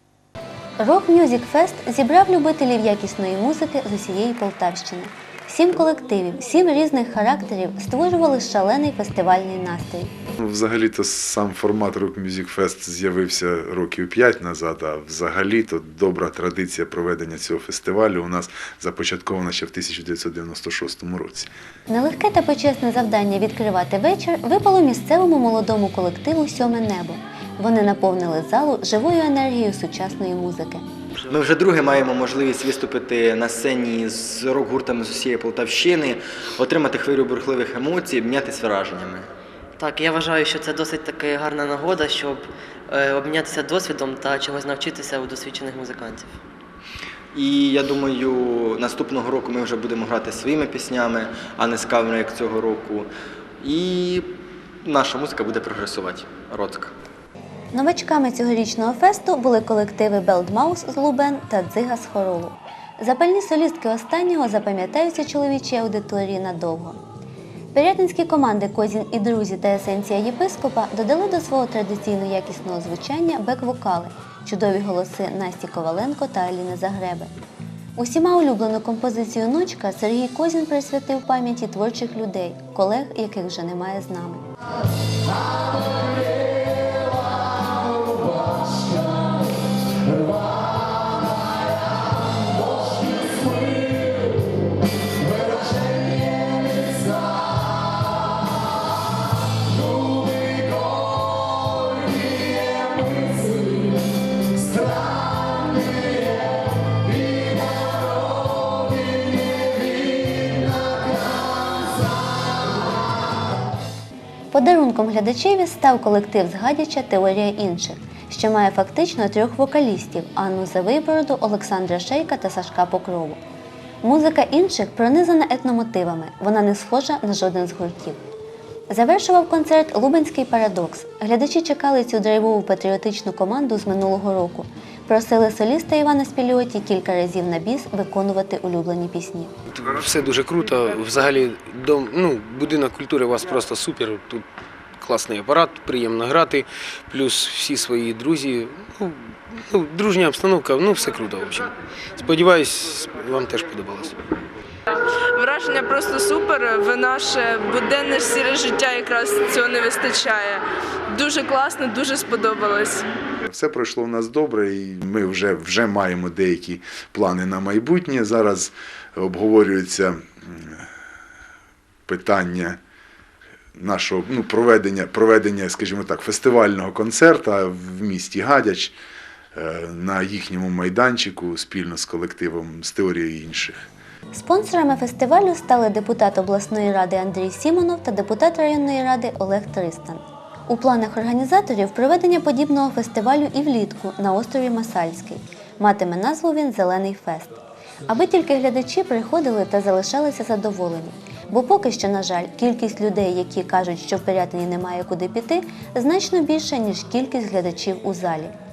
Рок Music Fest зібрав любителів якісної музики з усієї Полтавщини. Сім колективів, сім різних характерів створювали шалений фестивальний настрій. Ну, Взагалі-то сам формат Rock Music Fest з'явився років 5 назад, а взагалі-то добра традиція проведення цього фестивалю у нас започаткована ще в 1996 році. Нелегке та почесне завдання відкривати вечір випало місцевому молодому колективу Сьоме небо. Вони наповнили залу живою енергією сучасної музики. Ми вже друге маємо можливість виступити на сцені з рок-гуртами з усієї Полтавщини, отримати хвилю бурхливих емоцій, обмінятися враженнями. Так, я вважаю, що це досить таки гарна нагода, щоб е, обмінятися досвідом та чогось навчитися у досвідчених музикантів. І я думаю, наступного року ми вже будемо грати своїми піснями, а не з каверами, як цього року. І наша музика буде прогресувати. Родка. Новачками цьогорічного фесту були колективи Белдмаус з Лубен та Дзига з Хоролу. Запальні солістки останнього запам'ятаються чоловічій аудиторії надовго. Пирятинські команди Козін і друзі та есенція єпископа додали до свого традиційно якісного звучання бек-вокали, чудові голоси Насті Коваленко та Аліни Загреби. Усіма улюблену композицію Ночка Сергій Козін присвятив пам'яті творчих людей, колег, яких вже немає з нами. Подарунком глядачеві став колектив з Гадяча Теорія інших, що має фактично трьох вокалістів Анну Завибороду, Олександра Шейка та Сашка Покрову. Музика інших пронизана етномотивами, вона не схожа на жоден з гуртів. Завершував концерт Лубенський парадокс. Глядачі чекали цю драйвову патріотичну команду з минулого року. Просили соліста Івана Спіліоті кілька разів на біс виконувати улюблені пісні. Все дуже круто. Взагалі, дом, ну, будинок культури у вас просто супер. Тут класний апарат, приємно грати, плюс всі свої друзі. Ну, ну, дружня обстановка, ну все круто, в общем. Сподіваюсь, вам теж подобалось. Враження просто супер. В наше буденне сіре життя якраз цього не вистачає. Дуже класно, дуже сподобалось. Все пройшло в нас добре, і ми вже, вже маємо деякі плани на майбутнє. Зараз обговорюються м, питання нашого ну, проведення, проведення, скажімо так, фестивального концерту в місті Гадяч е, на їхньому майданчику спільно з колективом з теорією інших. Спонсорами фестивалю стали депутат обласної ради Андрій Сімонов та депутат районної ради Олег Тристан. У планах організаторів проведення подібного фестивалю і влітку на острові Масальський. Матиме назву він Зелений фест. Аби тільки глядачі приходили та залишалися задоволені. Бо поки що, на жаль, кількість людей, які кажуть, що в Пирятині немає куди піти, значно більша, ніж кількість глядачів у залі.